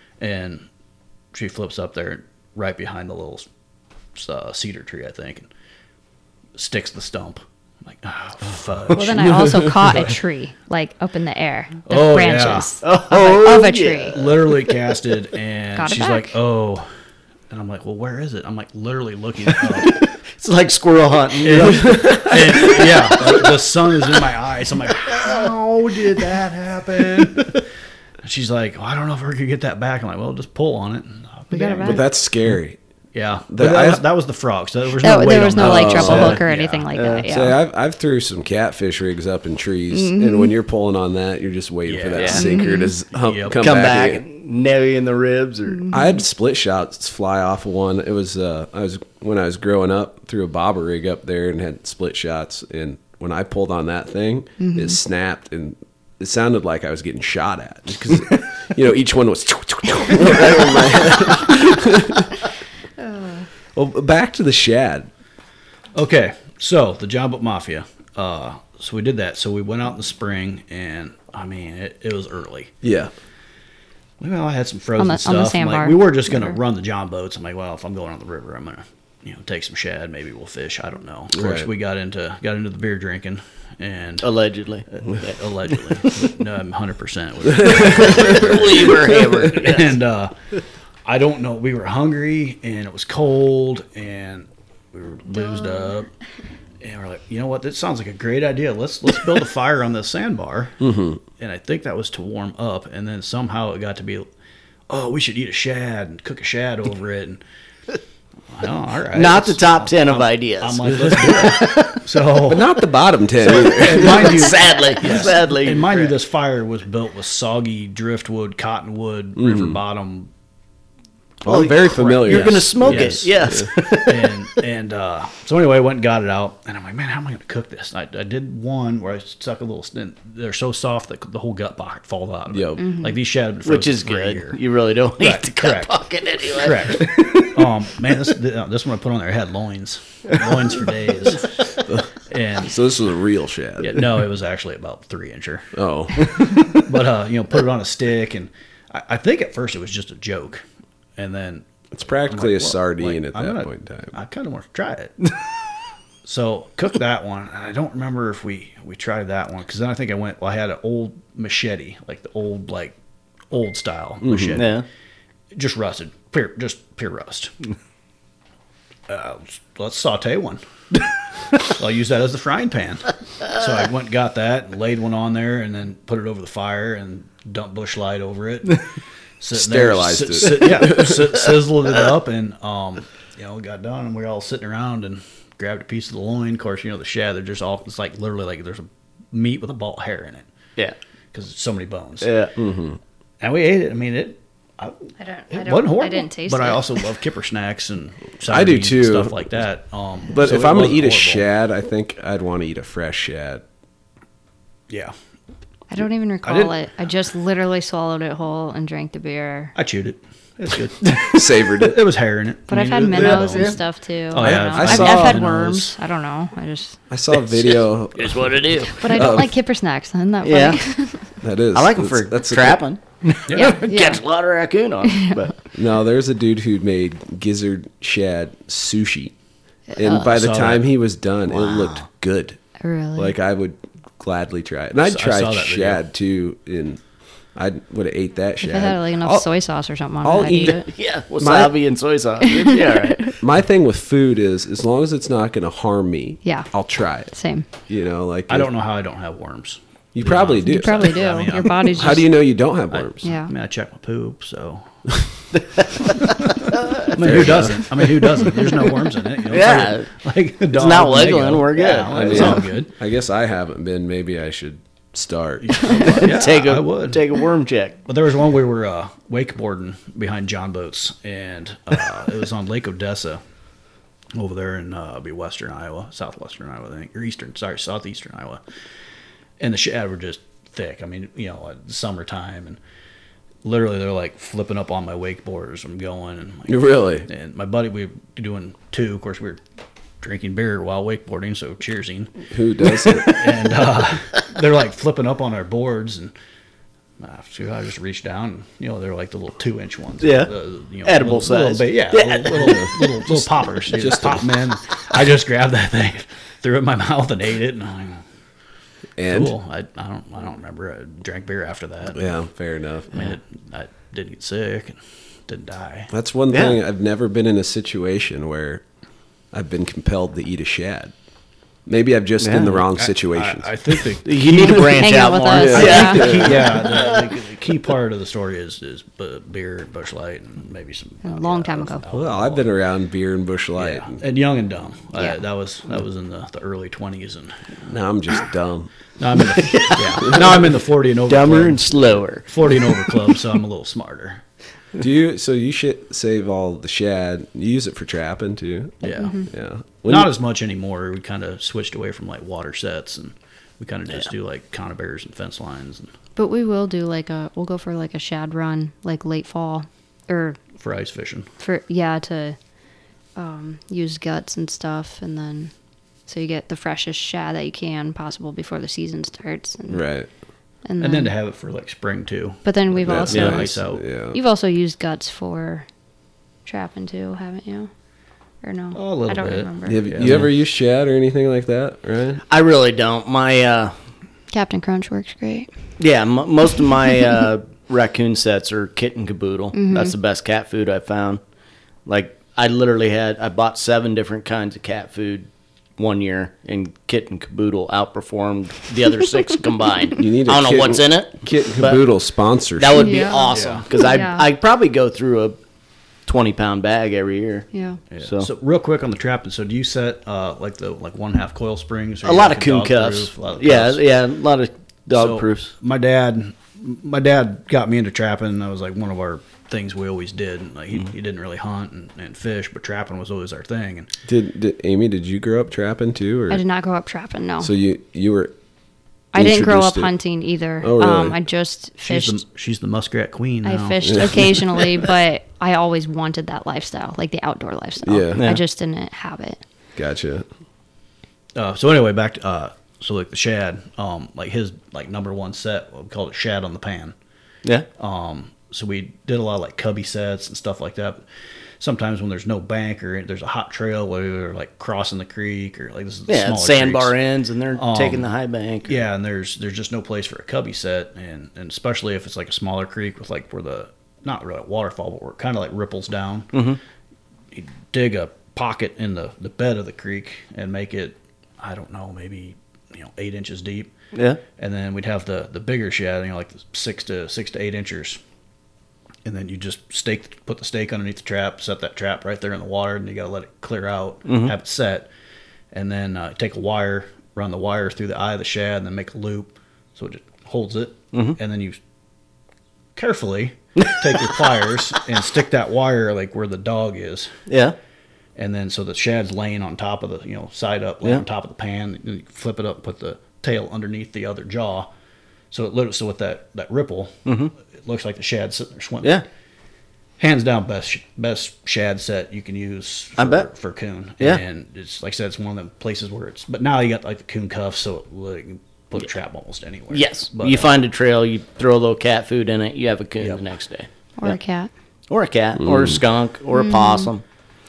And she flips up there, right behind the little uh, cedar tree, I think, and sticks the stump. I'm like, oh fudge. Well, then I also caught a tree, like up in the air, the Oh, yeah. branches of, a, of a tree. literally casted and Got it she's back. like oh and i'm like well where is it i'm like literally looking up. It's like squirrel hunting. and yeah the, the sun is in my eyes i'm like how did that happen And she's like well, i don't know if we're gonna get that back i'm like well just pull on it and I'll be We got it back. back. But that's scary. yeah but That- that, I- was, that was the frog so there was no That- weight there was on no that. like treble Yeah. hook or Yeah. anything like that. Yeah. Say, I've, I've threw some catfish rigs up in trees, Mm-hmm. and when you're pulling on that, you're just waiting for that Yeah. sinker to z- hump, Yep. come, Come back. back, at you. and nail you in the ribs or I Mm-hmm. had split shots fly off of one. It was uh, I was when I was growing up, threw a bobber rig up there and had split shots. And when I pulled on that thing, Mm-hmm. it snapped and it sounded like I was getting shot at because you know each one was. right over my head. well, back to the shad. Okay, so the job at Mafia. Uh, so we did that. So we went out in the spring, and I mean, it, it was early. Yeah, Well, I had some frozen On the- on the stuff. I'm sandbar. like, we were just going to River. run the John boats. I'm like, well, if I'm going on the river, I'm going to, you know, take some shad. Maybe we'll fish. I don't know. Of course, Right. we got into got into the beer drinking and Oh. allegedly. allegedly. no, I'm 100 percent. And uh, I don't know. We were hungry and it was cold and we were boozed up. And we're like, you know what? This sounds like a great idea. Let's let's build a fire on this sandbar. Mm-hmm. And I think that was to warm up. And then somehow it got to be, oh, we should eat a shad and cook a shad over it. And oh, all right, Not the let's- top ten of I'm ideas. like, let's do it. So not the bottom ten. either. and mind you, sadly, sadly. and mind you, this fire was built with soggy driftwood, cottonwood, river bottom, Well, I'm very familiar. you're gonna smoke Yes. it. Yes. and and uh, so anyway, I went and got it out, and I'm like, man, how am I going to cook this? And I, I did one where I stuck a little. And they're so soft that the whole gut pocket falls out. Of it. Yep. Like these shad, have been Which frozen is for a good. year. You really don't need Right, to cut correct. pocket anyway. Correct. um, man, this uh, this one I put on there had loins, loins for days, and. so this was a real shad. yeah, no, it was actually about three incher. Oh, But uh, you know, put it on a stick, and I, I think at first it was just a joke, and then it's practically a well, sardine like, at I'm that gonna- point in time. I kind of want to try it. so cook that one. And I don't remember if we we tried that one because then I think I went. Well, I had an old machete, like the old like old style Mm-hmm. machete, Yeah. just rusted, pure, just pure rust. uh, let's saute one. So I used that as the frying pan. So I went and got that, and laid one on there, and then put it over the fire and dumped bush light over it. Sitting there, Sterilized si- it. si- yeah, si- sizzled it up, and um, you know, got done, and we were all sitting around and grabbed a piece of the loin. Of course, you know the shad. They're just all. It's like literally like there's a meat with a ball of hair in it Yeah. because it's so many bones. Yeah. And we ate it. I mean it. I, I don't. I it don't. wasn't horrible. I didn't taste but it. I also love kipper snacks and sour I do beans and too. stuff like that. Um, But so if it I'm gonna wasn't eat a horrible. shad, I think I'd want to eat a fresh shad. yeah, I don't even didn't- recall it. I just literally swallowed it whole and drank the beer. I chewed it. It's good. Savored it. There was hair in it. But I I've mean, had it- it- minnows and Mm, yeah. stuff too. Oh, I yeah, don't know. I I've, saw I've had minnows. worms. I don't know. I just. I saw a video It's what it is. Oh. But I don't like kipper snacks. Isn't that funny? Yeah. that is. I like them for that's- that's a- trapping. yeah. yeah. Catch a lot of raccoon on 'em, But No, there's a dude who made gizzard shad sushi, and by the saw time that. he was done, it looked good. Oh. Really. Like uh, I would gladly try it, and I'd I try saw that video. shad too. And I would have ate that if shad. I had like enough I'll- soy sauce or something on I'll it, I'd eat eat- it. yeah, wasabi and soy sauce. Yeah, right. My thing with food is, as long as it's not going to harm me, Yeah. I'll try it. Same. You know, like I don't know how I don't have worms. You probably do. You probably do. I mean, Your I'm- body's just. How do you know you don't have worms? I Yeah. mean, I check my poop, so. I mean, who doesn't? I mean, who doesn't? There's no worms in it. You know? Yeah. like, like the dog not and Lego. wiggling, we're good. Yeah, like, it's Yeah. all good. I guess I haven't been. Maybe I should start. Yeah, Take a I would. take a worm check. But there was one we were uh, wakeboarding behind John Boats, and uh, it was on Lake Odessa over there in uh, it'd be western Iowa, southwestern Iowa, I think, or eastern, sorry, southeastern Iowa. And the shad were just thick. I mean, you know, uh, summertime, and literally they're like flipping up on my wakeboard as I'm going. And like, really? and my buddy, we were doing two. Of course, we were drinking beer while wakeboarding, so cheersing Who does it? and uh, they're like flipping up on our boards and uh, so I just reached down, and, you know, they're like the little two inch ones. Yeah. Uh, you know, Edible little, little size. ba- yeah. Little, little, little, little poppers. Just pop them in. I just grabbed that thing, threw it in my mouth and ate it. And I'm like, And cool. I, I don't, I don't remember. I drank beer after that. yeah, fair enough. I, mean, it, I didn't get sick and didn't die. That's one thing. I've never been in a situation where I've been compelled to eat a shad. Maybe I've just in the wrong situations. I, I think the You need to branch Hang out out with more. us. Yeah. yeah, the, the key part of the story is is bu- beer, and Bush Light, and maybe some. A long time ago. well, I've been around beer and bush light. Yeah, and young and dumb. Uh, Yeah. that was that was in the, the early twenties, and Now I'm just dumb. now I'm in the, yeah, now I'm in the forty and over Dumber club. and slower. forty and over club, so I'm a little smarter. Do you? So you should save all the shad. You use it for trapping too. Yeah, Yeah. When not you- as much anymore. We kind of switched away from like water sets, and we kind of just do like conibears and fence lines and But we will do like a. We'll go for like a shad run, like late fall, or for ice fishing. for yeah to um, use guts and stuff, and then so you get the freshest shad that you can possible before the season starts. And, right. And then, And then to have it for like spring too. but then we've also Yeah, nice. ice out. Yeah. you've also used guts for trapping too, haven't you? Or no? Oh, a little I don't bit. remember. Have you ever used shad or anything like that? Right. I really don't. My uh, Captain Crunch works great. Yeah, m- most of my uh, raccoon sets are kitten caboodle. Mm-hmm. That's the best cat food I found. Like I literally had, I bought seven different kinds of cat food one year, and kitten caboodle outperformed the other six combined. You need a I don't know kitten- what's in it. Kit but Caboodle sponsorship. That would be Yeah. awesome because Yeah. I I probably go through a twenty pound bag every year. Yeah. So, So real quick on the trapping. So do you set uh, like the like one half coil springs? Or a you lot have of the coon dog cuffs. proof, a lot of yeah, cuffs? yeah, a lot of dog proofs. My dad, my dad got me into trapping. That was like one of our things we always did. And, Like he, Mm-hmm. he didn't really hunt and, and fish, but trapping was always our thing. And Did, did Amy? Did you grow up trapping too? Or I did not grow up trapping. No, so you you were I didn't grow introduced up it. hunting either. Oh, really? um, I just she's fished. the, she's the muskrat queen. Now. I fished occasionally, but I always wanted that lifestyle, like the outdoor lifestyle. Yeah. Yeah. I just didn't have it. Gotcha. Uh, so anyway, back to uh, so like the shad, um, like his like number one set, we called it shad on the pan. Yeah. Oh, so we did a lot of like cubby sets and stuff like that. Sometimes when there's no bank or there's a hot trail where they're like crossing the creek or like this is the yeah, smaller sandbar creeks. ends, and they're taking the high bank. or- Yeah, and there's there's just no place for a cubby set, and and especially if it's like a smaller creek with like where the not really a waterfall, but where it kind of like ripples down. You dig a pocket in the, the bed of the creek and make it, I don't know, maybe you know eight inches deep. Yeah. And then we'd have the the bigger shad, you know, like the six to six to eight inchers. And then you just stake, put the stake underneath the trap, set that trap right there in the water, and you got to let it clear out, have it set, and then uh, take a wire, run the wire through the eye of the shad, and then make a loop so it just holds it, and then you carefully take your pliers and stick that wire like where the dog is, Yeah. and then so the shad's laying on top of the you know side up, laying Yeah. on top of the pan. And you flip it up, put the tail underneath the other jaw. So it literally, so with that that ripple, it looks like the shad sitting there swimming. Mm-hmm. Yeah. hands down best best shad set you can use. For, I bet. for coon. Yeah. and it's like I said, it's one of the places where it's. But now you got like the coon cuff, so it, li- you can put a trap almost anywhere. but you uh, find a trail, you throw a little cat food in it, you have a coon Yep. Mm. the next day. or a cat. Or a cat, or a skunk, or Mm. a possum.